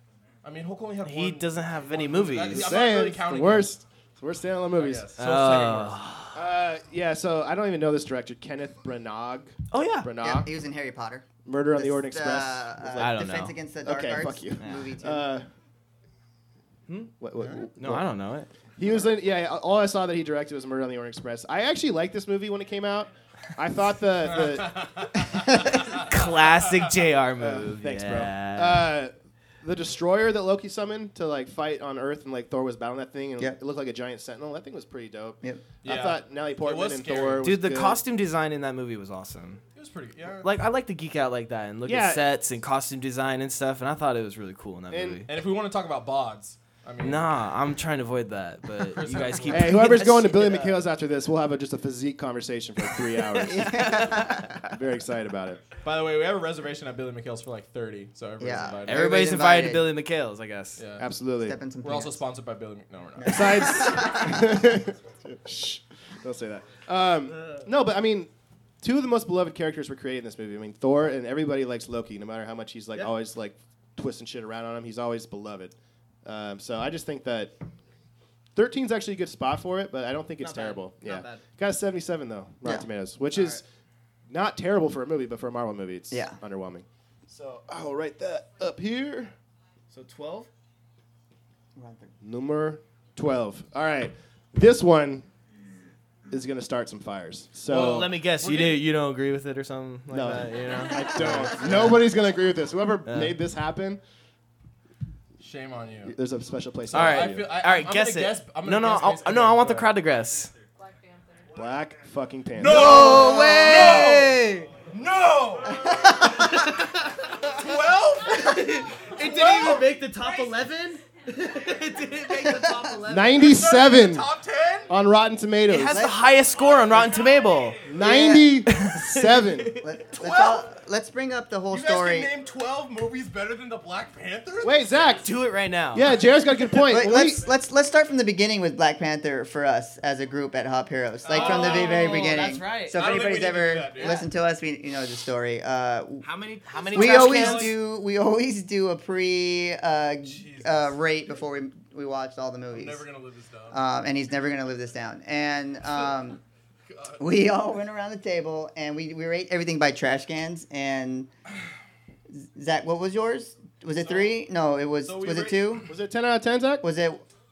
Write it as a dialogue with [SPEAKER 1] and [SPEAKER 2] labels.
[SPEAKER 1] I mean, Hulk only had
[SPEAKER 2] He
[SPEAKER 1] one.
[SPEAKER 2] doesn't have any
[SPEAKER 1] That is-
[SPEAKER 2] movies.
[SPEAKER 1] I'm not
[SPEAKER 3] Saying
[SPEAKER 1] really
[SPEAKER 3] it's the
[SPEAKER 1] counting
[SPEAKER 3] worst, it's the worst standalone movies.
[SPEAKER 1] Yes. So it's
[SPEAKER 2] Oh.
[SPEAKER 1] second worst.
[SPEAKER 3] Uh, yeah, so I don't even know this director, Kenneth Branagh.
[SPEAKER 2] Oh yeah.
[SPEAKER 4] Yeah,
[SPEAKER 3] Branagh,
[SPEAKER 4] he was in Harry Potter.
[SPEAKER 3] Murder on the
[SPEAKER 4] This,
[SPEAKER 3] Orient Express.
[SPEAKER 4] Uh,
[SPEAKER 3] was
[SPEAKER 4] uh,
[SPEAKER 2] I don't
[SPEAKER 4] Defense
[SPEAKER 2] know.
[SPEAKER 4] Against the Dark
[SPEAKER 3] Okay,
[SPEAKER 4] Arts.
[SPEAKER 3] fuck you.
[SPEAKER 4] Movie too.
[SPEAKER 3] Uh, what, what,
[SPEAKER 2] Hmm? No, I don't know it.
[SPEAKER 3] He was in, yeah. All I saw that he directed was Murder on the Orient Express. I actually liked this movie when it came out. I thought the,
[SPEAKER 2] Classic JR
[SPEAKER 3] the uh,
[SPEAKER 2] move.
[SPEAKER 3] thanks,
[SPEAKER 2] yeah.
[SPEAKER 3] bro. Uh, the destroyer that Loki summoned to like fight on Earth and like Thor was battling that thing and
[SPEAKER 4] Yeah.
[SPEAKER 3] it looked like a giant sentinel. That thing was pretty dope.
[SPEAKER 4] yep.
[SPEAKER 3] I
[SPEAKER 1] Yeah.
[SPEAKER 3] thought Natalie Portman
[SPEAKER 1] was
[SPEAKER 3] and
[SPEAKER 1] scary.
[SPEAKER 3] Thor. Was
[SPEAKER 2] Dude, the
[SPEAKER 3] good.
[SPEAKER 2] costume design in that movie was awesome.
[SPEAKER 1] It was pretty. Yeah.
[SPEAKER 2] Like, I like to geek out like that and look
[SPEAKER 3] Yeah.
[SPEAKER 2] at sets and costume design and stuff, and I thought it was really cool in that
[SPEAKER 3] And-
[SPEAKER 2] movie.
[SPEAKER 1] and if we want to talk about bods, I mean,
[SPEAKER 2] Nah, I'm trying to avoid that, but you guys keep.
[SPEAKER 3] Hey, whoever's going to Billy McHale's after this, we'll have a, just a physique conversation for three hours. Very excited about it.
[SPEAKER 1] By the way, we have a reservation at Billy McHale's for like 30, so everybody's
[SPEAKER 4] Yeah.
[SPEAKER 1] invited.
[SPEAKER 4] Every-
[SPEAKER 2] Everybody's
[SPEAKER 4] Everybody's
[SPEAKER 2] invited to
[SPEAKER 4] invited.
[SPEAKER 2] Billy McHale's, I guess.
[SPEAKER 1] yeah.
[SPEAKER 3] Absolutely.
[SPEAKER 4] Step in some
[SPEAKER 1] We're also
[SPEAKER 4] peanuts.
[SPEAKER 1] sponsored by Billy Mc. No, we're not.
[SPEAKER 3] Besides, Shh, don't say that. Um, no, but I mean, two of the most beloved characters were created in this movie. I mean, Thor and everybody likes Loki, no matter how much he's like
[SPEAKER 1] Yeah.
[SPEAKER 3] always like twisting shit around on him. He's always beloved. Um, so I just think that 13's actually a good spot for it, but I don't think it's
[SPEAKER 2] Not bad.
[SPEAKER 3] terrible.
[SPEAKER 2] Not
[SPEAKER 3] Yeah,
[SPEAKER 2] bad.
[SPEAKER 3] got a 77 though, Rotten
[SPEAKER 4] Yeah.
[SPEAKER 3] Tomatoes, which is
[SPEAKER 1] Alright.
[SPEAKER 3] not terrible for a movie, but for a Marvel movie, it's
[SPEAKER 4] Yeah.
[SPEAKER 3] underwhelming. So I'll write that up here.
[SPEAKER 2] So 12?
[SPEAKER 3] Number 12. All right. This one is going to start some fires. So
[SPEAKER 2] Well, let me guess.
[SPEAKER 1] We're
[SPEAKER 2] You do,
[SPEAKER 1] getting-
[SPEAKER 2] you don't agree with it or something like
[SPEAKER 3] No.
[SPEAKER 2] that, you know?
[SPEAKER 3] I don't. Nobody's going to agree with this. Whoever
[SPEAKER 2] Yeah.
[SPEAKER 3] made this happen,
[SPEAKER 1] Shame on you.
[SPEAKER 3] there's a special place.
[SPEAKER 2] All right.
[SPEAKER 3] for
[SPEAKER 1] I
[SPEAKER 3] you.
[SPEAKER 1] feel-
[SPEAKER 2] All right,
[SPEAKER 1] I'm
[SPEAKER 2] guess it.
[SPEAKER 1] gonna guess- I'm
[SPEAKER 2] no,
[SPEAKER 1] gonna
[SPEAKER 2] no,
[SPEAKER 1] guess
[SPEAKER 2] I'll-
[SPEAKER 1] based on
[SPEAKER 2] no.
[SPEAKER 1] that,
[SPEAKER 2] I want the
[SPEAKER 1] but-
[SPEAKER 2] crowd to guess.
[SPEAKER 5] Black Panther.
[SPEAKER 3] Black fucking pants.
[SPEAKER 2] No way!
[SPEAKER 1] No! 12?
[SPEAKER 2] It didn't even make the top 11. it didn't make the top 11.
[SPEAKER 3] 97
[SPEAKER 1] Top 10?
[SPEAKER 3] on Rotten Tomatoes.
[SPEAKER 2] It has the highest score on Rotten Tomato.
[SPEAKER 3] 97.
[SPEAKER 4] Let, let's, all,
[SPEAKER 1] Twelve?
[SPEAKER 4] let's bring up the whole
[SPEAKER 1] You guys
[SPEAKER 4] story.
[SPEAKER 1] can name 12 movies better than the Black Panthers?
[SPEAKER 3] Wait, Zach.
[SPEAKER 2] Do it right now.
[SPEAKER 3] Yeah, Jared's got a good point.
[SPEAKER 4] Wait,
[SPEAKER 3] Well, we-
[SPEAKER 4] let's let's let's start from the beginning with Black Panther for us as a group at Hop Heroes, like from the very, very
[SPEAKER 2] Oh,
[SPEAKER 4] beginning.
[SPEAKER 2] that's right.
[SPEAKER 4] So if
[SPEAKER 1] I don't think
[SPEAKER 4] anybody's
[SPEAKER 1] we need to
[SPEAKER 4] ever
[SPEAKER 1] do that, dude.
[SPEAKER 4] listened to us, we you know the story. Uh,
[SPEAKER 2] How many? How many?
[SPEAKER 4] we
[SPEAKER 2] trash
[SPEAKER 4] always
[SPEAKER 2] cans?
[SPEAKER 4] do we always do a pre uh, uh, rate before we we watched all the movies.
[SPEAKER 1] Never gonna live this down.
[SPEAKER 4] um, and he's never gonna live this down. And um, we all went around the table and we, we rate everything by trash cans. And Zach, what was yours? Was it three? No, it was.
[SPEAKER 1] so we
[SPEAKER 4] was it
[SPEAKER 1] rate-
[SPEAKER 4] two?
[SPEAKER 3] was it 10 out of 10, Zach?
[SPEAKER 4] Was it?